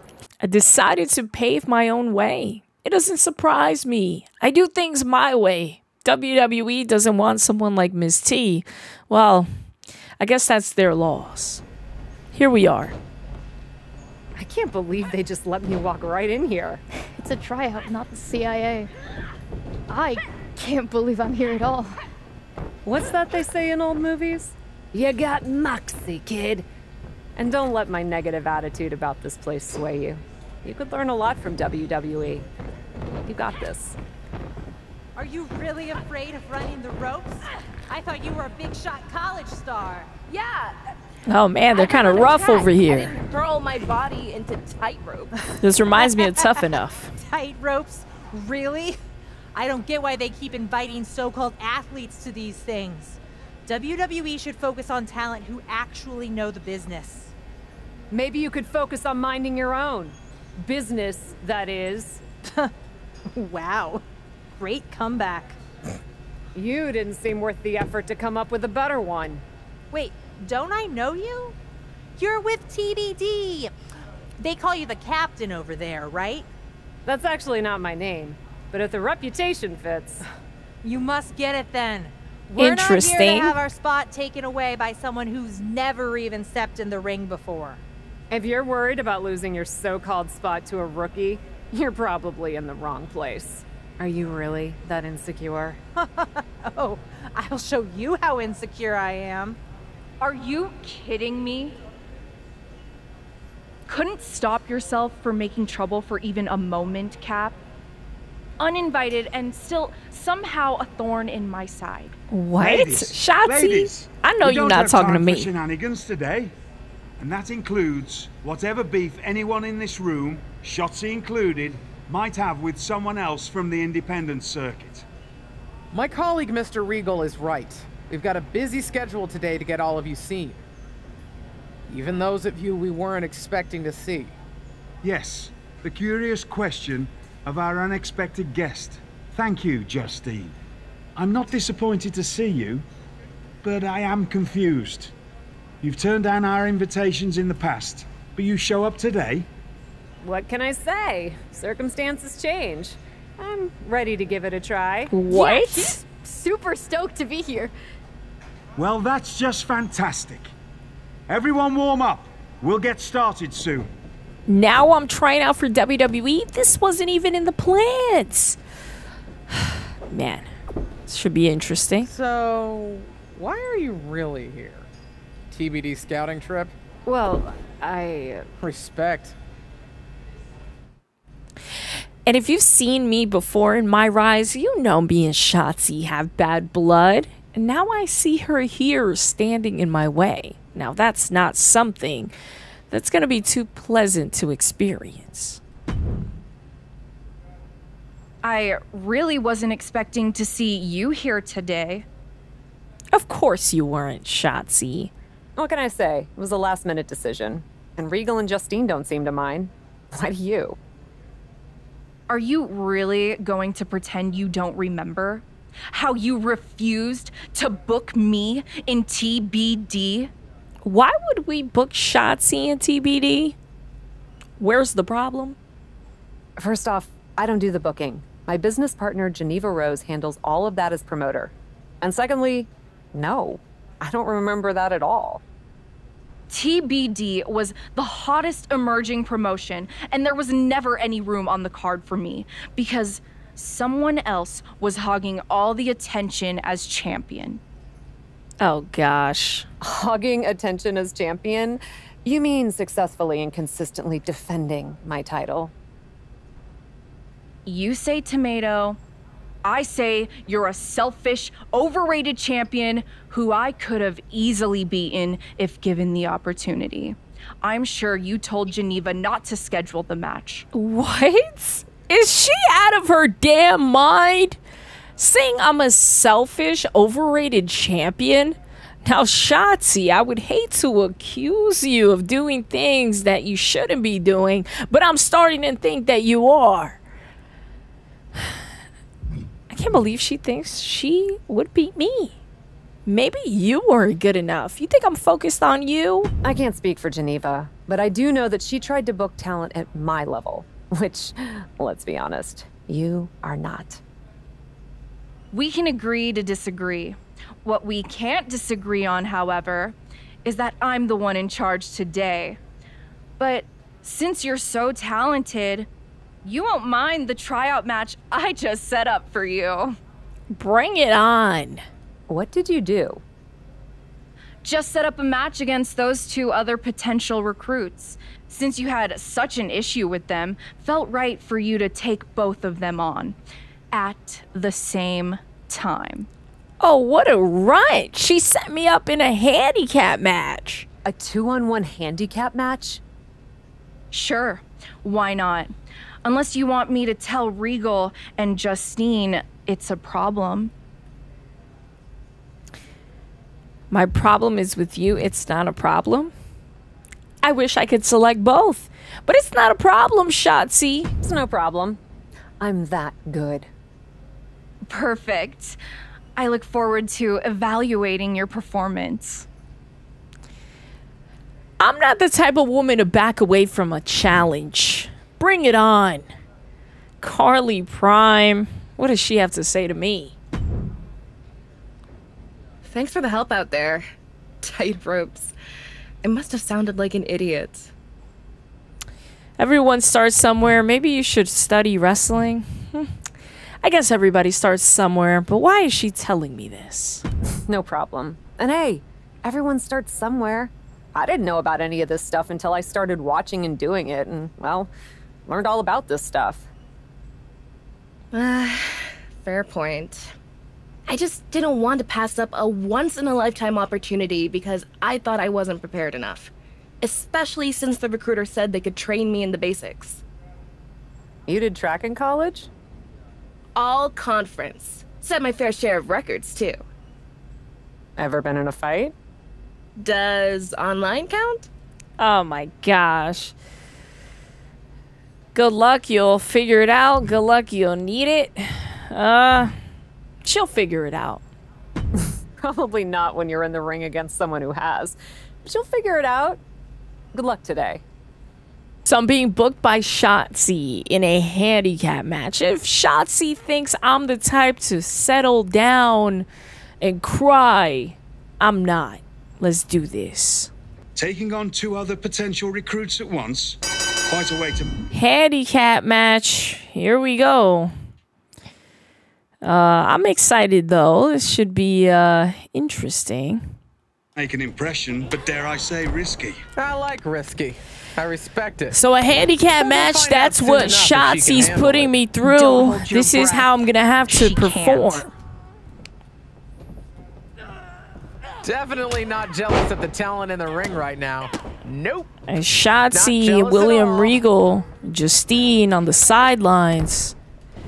I decided to pave my own way. It doesn't surprise me. I do things my way. WWE doesn't want someone like Ms. T. Well, I guess that's their loss. Here we are. I can't believe they just let me walk right in here. It's a tryout, not the CIA. I can't believe I'm here at all. What's that they say in old movies? You got moxie, kid. And don't let my negative attitude about this place sway you. You could learn a lot from WWE. You got this. Are you really afraid of running the ropes? I thought you were a big shot college star. Yeah. Oh man, they're kind of rough over here. didn't my body into tightrope. This reminds me of Tough Enough. Tight ropes? Really? I don't get why they keep inviting so called athletes to these things. WWE should focus on talent who actually know the business. Maybe you could focus on minding your own. Business, that is. Wow. Great comeback. You didn't seem worth the effort to come up with a better one. Wait, don't I know you? You're with TBD. They call you the captain over there, right? That's actually not my name. But if the reputation fits. You must get it then. We're not Interesting. here to have our spot taken away by someone who's never even stepped in the ring before. If you're worried about losing your so called spot to a rookie, you're probably in the wrong place. Are you really that insecure? Oh, I'll show you how insecure I am. Are you kidding me? Couldn't stop yourself from making trouble for even a moment, Cap? Uninvited and still somehow a thorn in my side. What? Ladies, Shotzi? ladies, I know you're don't not have talking to time for me. shenanigans today, and that includes whatever beef anyone in this room, Shotzi included, might have with someone else from the independent circuit. My colleague, Mr. Regal, is right. We've got a busy schedule today to get all of you seen. Even those of you we weren't expecting to see. Yes, the curious question of our unexpected guest. Thank you, Justine. I'm not disappointed to see you, but I am confused. You've turned down our invitations in the past, but you show up today? What can I say? Circumstances change. I'm ready to give it a try. What? Yeah, super stoked to be here. Well, that's just fantastic. Everyone warm up. We'll get started soon. Now I'm trying out for WWE? This wasn't even in the plans. Man, this should be interesting. So, why are you really here? TBD scouting trip? Well, I. Uh, Respect. And if you've seen me before in my rise, you know me and Shotzi have bad blood. And now I see her here standing in my way. Now that's not something that's going to be too pleasant to experience. I really wasn't expecting to see you here today. Of course you weren't, Shotzi. What can I say? It was a last minute decision. And Regal and Justine don't seem to mind. Why do you? Are you really going to pretend you don't remember? How you refused to book me in TBD? Why would we book Shotzi in TBD? Where's the problem? First off, I don't do the booking. My business partner, Geneva Rose, handles all of that as promoter. And secondly, no, I don't remember that at all. TBD was the hottest emerging promotion, and there was never any room on the card for me because someone else was hogging all the attention as champion. Oh gosh. Hogging attention as champion? You mean successfully and consistently defending my title? You say tomato. I say you're a selfish, overrated champion who I could have easily beaten if given the opportunity. I'm sure you told Geneva not to schedule the match. What? Is she out of her damn mind? Saying I'm a selfish, overrated champion? Now, Shotzi, I would hate to accuse you of doing things that you shouldn't be doing, but I'm starting to think that you are. I can't believe she thinks she would beat me. Maybe you weren't good enough. You think I'm focused on you? I can't speak for Geneva, but I do know that she tried to book talent at my level, which, let's be honest, you are not. We can agree to disagree. What we can't disagree on, however, is that I'm the one in charge today. But since you're so talented, you won't mind the tryout match I just set up for you. Bring it on. What did you do? Just set up a match against those two other potential recruits. Since you had such an issue with them, felt right for you to take both of them on at the same time. Oh, what a runt! She set me up in a handicap match. A two on one handicap match? Sure, why not? Unless you want me to tell Regal and Justine it's a problem. My problem is with you, it's not a problem. I wish I could select both, but it's not a problem, Shotzi. It's no problem. I'm that good. Perfect. I look forward to evaluating your performance. I'm not the type of woman to back away from a challenge. Bring it on. Carly Prime, what does she have to say to me? Thanks for the help out there. Tight ropes. I must have sounded like an idiot. Everyone starts somewhere. Maybe you should study wrestling. Hmm. I guess everybody starts somewhere, but why is she telling me this? no problem. And hey, everyone starts somewhere. I didn't know about any of this stuff until I started watching and doing it, and, well, learned all about this stuff. Uh, fair point. I just didn't want to pass up a once in a lifetime opportunity because I thought I wasn't prepared enough. Especially since the recruiter said they could train me in the basics. You did track in college? All conference. Set my fair share of records, too. Ever been in a fight? Does online count? Oh my gosh. Good luck, you'll figure it out. Good luck, you'll need it. Uh, she'll figure it out. Probably not when you're in the ring against someone who has. But you'll figure it out. Good luck today. So I'm being booked by Shotzi in a handicap match. If Shotzi thinks I'm the type to settle down and cry, I'm not. Let's do this. Taking on two other potential recruits at once? Quite a way to. Handicap match. Here we go. Uh, I'm excited though. This should be uh, interesting. Make an impression, but dare I say, risky. I like risky. I respect it. So a handicap We'll match, that's what enough if she can Shotzi's putting it. me through. hold your This is how I'm gonna have to She perform. can't. Definitely not jealous of the talent in the ring right now. Nope. And Not Shotzi, William. Regal, Justine on the sidelines.